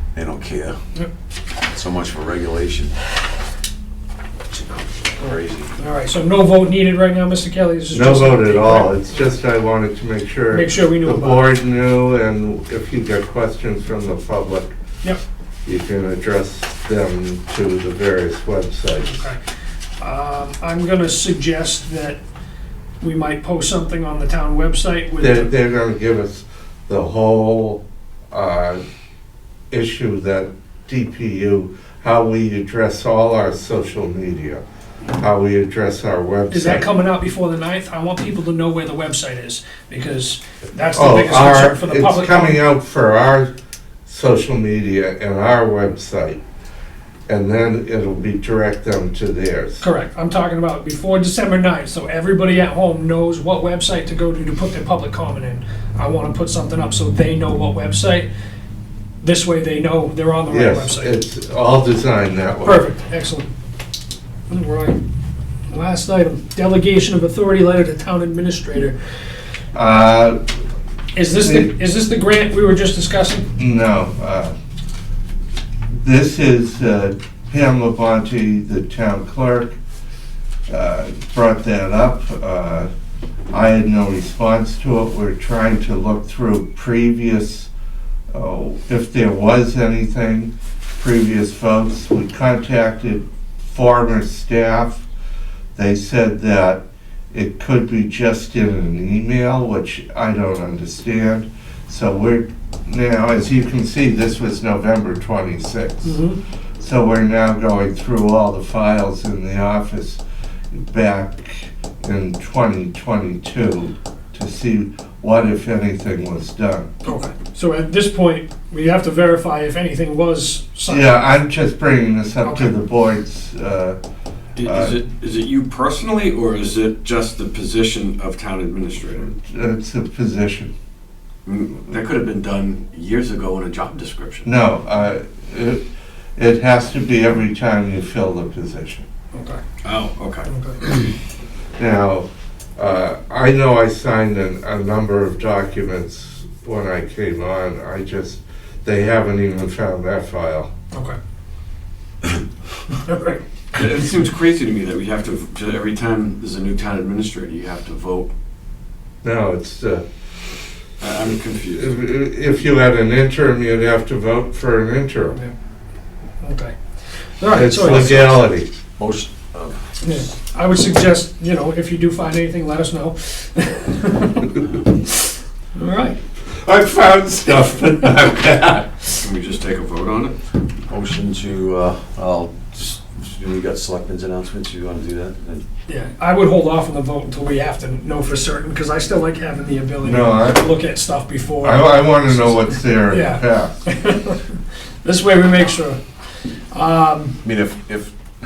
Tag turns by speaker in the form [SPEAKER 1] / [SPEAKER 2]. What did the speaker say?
[SPEAKER 1] They don't care.
[SPEAKER 2] Yep.
[SPEAKER 1] So much for regulation. Crazy.
[SPEAKER 2] All right, so no vote needed right now, Mr. Kelly? This is
[SPEAKER 3] No
[SPEAKER 2] just-
[SPEAKER 3] vote at all, it's just I wanted to make sure.
[SPEAKER 2] Make sure we knew
[SPEAKER 3] The
[SPEAKER 2] about
[SPEAKER 3] board knew, and if you get questions from the public.
[SPEAKER 2] Yep.
[SPEAKER 3] You can address them to the various websites.
[SPEAKER 2] Okay. Um, I'm gonna suggest that we might post something on the town website with,
[SPEAKER 3] They're,
[SPEAKER 2] the-
[SPEAKER 3] they're gonna give us the whole, uh, issue that DPU, how we address all our social media, how we address our website.
[SPEAKER 2] is that coming out before the 9th? I want people to know where the website is, because that's the
[SPEAKER 3] Oh,
[SPEAKER 2] biggest
[SPEAKER 3] our-
[SPEAKER 2] concern for the public.
[SPEAKER 3] It's coming out for our social media and our website, and then it'll be direct them to theirs.
[SPEAKER 2] Correct, I'm talking about before December 9th, so everybody at home knows what website to go to to put their public comment in. I wanna put something up so they know what website, this way they know they're on the right
[SPEAKER 3] Yes,
[SPEAKER 2] website.
[SPEAKER 3] it's all designed that way.
[SPEAKER 2] Perfect, excellent. All right. Last item, delegation of authority letter to town administrator.
[SPEAKER 3] Uh,
[SPEAKER 2] Is this the, is this the grant we were just discussing?
[SPEAKER 3] no, uh, this is uh, Pam Labonte, the town clerk, uh, brought that up. Uh, I had no response to it. We're trying to look through previous, oh, if there was anything, previous votes. We contacted former staff. They said that it could be just in an email, which I don't understand. So we're, now, as you can see, this was November 26th.
[SPEAKER 2] Mm-hmm.
[SPEAKER 3] So we're now going through all the files in the office back in 2022 to see what, if anything, was done.
[SPEAKER 2] Okay. So at this point, we have to verify if anything was signed.
[SPEAKER 3] Yeah, I'm just bringing this up to
[SPEAKER 2] Okay.
[SPEAKER 3] the board's, uh, Uh,
[SPEAKER 4] Is it, is it you personally, or is it just the position of town administrator?
[SPEAKER 3] it's a uh, position.
[SPEAKER 4] Mm, That could have been done years ago in a job description.
[SPEAKER 3] No, uh, it it has to be every time you fill the position.
[SPEAKER 2] Okay,
[SPEAKER 4] Oh, okay.
[SPEAKER 2] okay.
[SPEAKER 3] Now, uh, I know I signed a, a number of documents when I came on, I just, they haven't even found that file.
[SPEAKER 2] Okay. All right.
[SPEAKER 4] It it seems crazy to me that we have to, to- every time there's a new town administrator, you have to vote.
[SPEAKER 3] No, it's, uh,
[SPEAKER 4] I- I'm confused.
[SPEAKER 3] if if you had an interim, you'd have to vote for an interim.
[SPEAKER 2] Okay. All right,
[SPEAKER 3] It's
[SPEAKER 2] so
[SPEAKER 3] legality.
[SPEAKER 1] Most,
[SPEAKER 2] yeah, I would suggest, you know, if you do find anything, let us know. All right.
[SPEAKER 3] I found stuff, but not that.
[SPEAKER 4] Can we just take a vote on it?
[SPEAKER 1] motion to, uh, I'll, just- we got selectmen's announcements, you wanna do that? And-
[SPEAKER 2] Yeah, I would hold off on the vote until we have to know for certain, because I still like having the ability
[SPEAKER 3] No, I-
[SPEAKER 2] to look at stuff before.
[SPEAKER 3] I, I wanna know what's there in the
[SPEAKER 2] Yeah.
[SPEAKER 3] past.
[SPEAKER 2] This way we make sure. Um,
[SPEAKER 1] I mean, if, if,